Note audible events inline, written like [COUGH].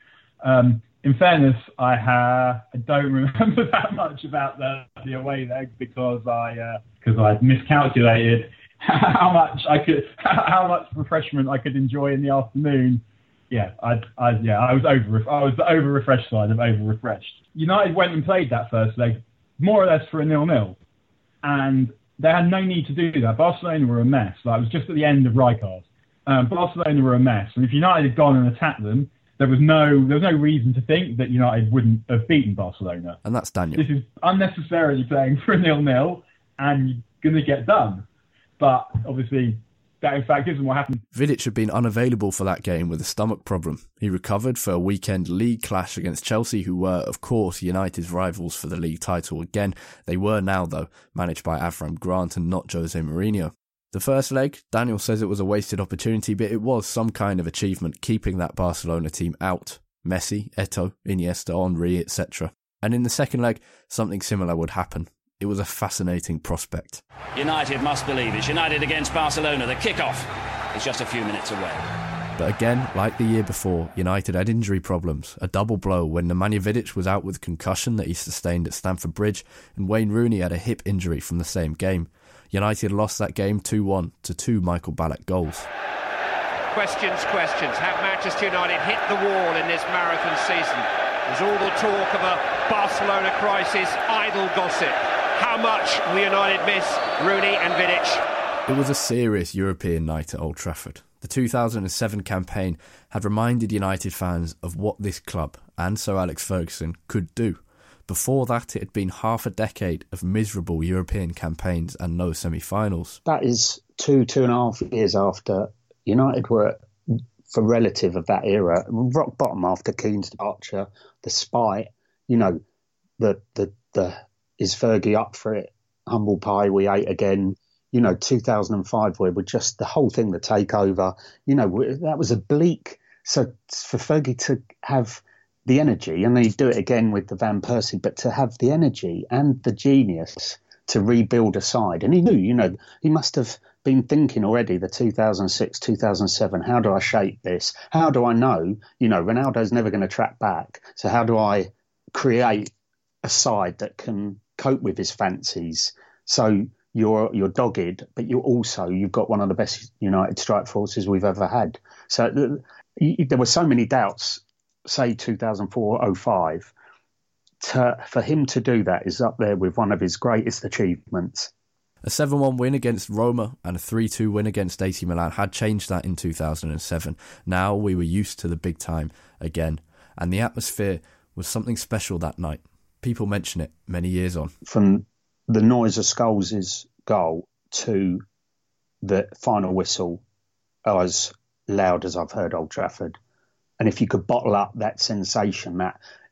Um, in fairness, I ha- I don't remember [LAUGHS] that much about the, the away leg because I because uh, I miscalculated how much I could [LAUGHS] how much refreshment I could enjoy in the afternoon. Yeah, I, I yeah I was over I was the over refreshed side of over refreshed. United went and played that first leg more or less for a nil nil, and they had no need to do that. Barcelona were a mess. Like, it was just at the end of Rijkaard. Um, Barcelona were a mess, and if United had gone and attacked them, there was no there was no reason to think that United wouldn't have beaten Barcelona. And that's Daniel. This is unnecessarily playing [LAUGHS] for a nil nil, and you're going to get done. But obviously, that in fact isn't what happened. Vidic had been unavailable for that game with a stomach problem. He recovered for a weekend league clash against Chelsea, who were, of course, United's rivals for the league title again. They were now, though, managed by Avram Grant and not Jose Mourinho. The first leg, Daniel says it was a wasted opportunity, but it was some kind of achievement keeping that Barcelona team out. Messi, Eto'o, Iniesta, Henry, etc. And in the second leg, something similar would happen. It was a fascinating prospect. United must believe it's United against Barcelona. The kickoff is just a few minutes away. But again, like the year before, United had injury problems. A double blow when Nemanja Vidic was out with concussion that he sustained at Stamford Bridge, and Wayne Rooney had a hip injury from the same game. United lost that game 2 1 to two Michael Ballack goals. Questions, questions. Have Manchester United hit the wall in this marathon season? There's all the talk of a Barcelona crisis, idle gossip. How much will United miss Rooney and Vidic? It was a serious European night at Old Trafford. The 2007 campaign had reminded United fans of what this club and Sir Alex Ferguson could do. Before that, it had been half a decade of miserable European campaigns and no semi finals. That is two, two and a half years after United were, for relative of that era, rock bottom after Keane's departure, despite, you know, the, the, the is Fergie up for it? Humble pie, we ate again. You know, 2005, where we're just the whole thing, the takeover. You know, that was a bleak. So for Fergie to have the energy, and he'd do it again with the Van Persie, but to have the energy and the genius to rebuild a side, and he knew, you know, he must have been thinking already the 2006, 2007, how do I shape this? How do I know, you know, Ronaldo's never going to track back. So how do I create a side that can cope with his fancies. So you're you're dogged, but you also you've got one of the best United strike forces we've ever had. So uh, you, there were so many doubts say 2004 05, to, for him to do that is up there with one of his greatest achievements. A 7 1 win against Roma and a 3 2 win against AC Milan had changed that in 2007. Now we were used to the big time again, and the atmosphere was something special that night. People mention it many years on. From the noise of Scholes' goal to the final whistle, as loud as I've heard Old Trafford. And if you could bottle up that sensation, that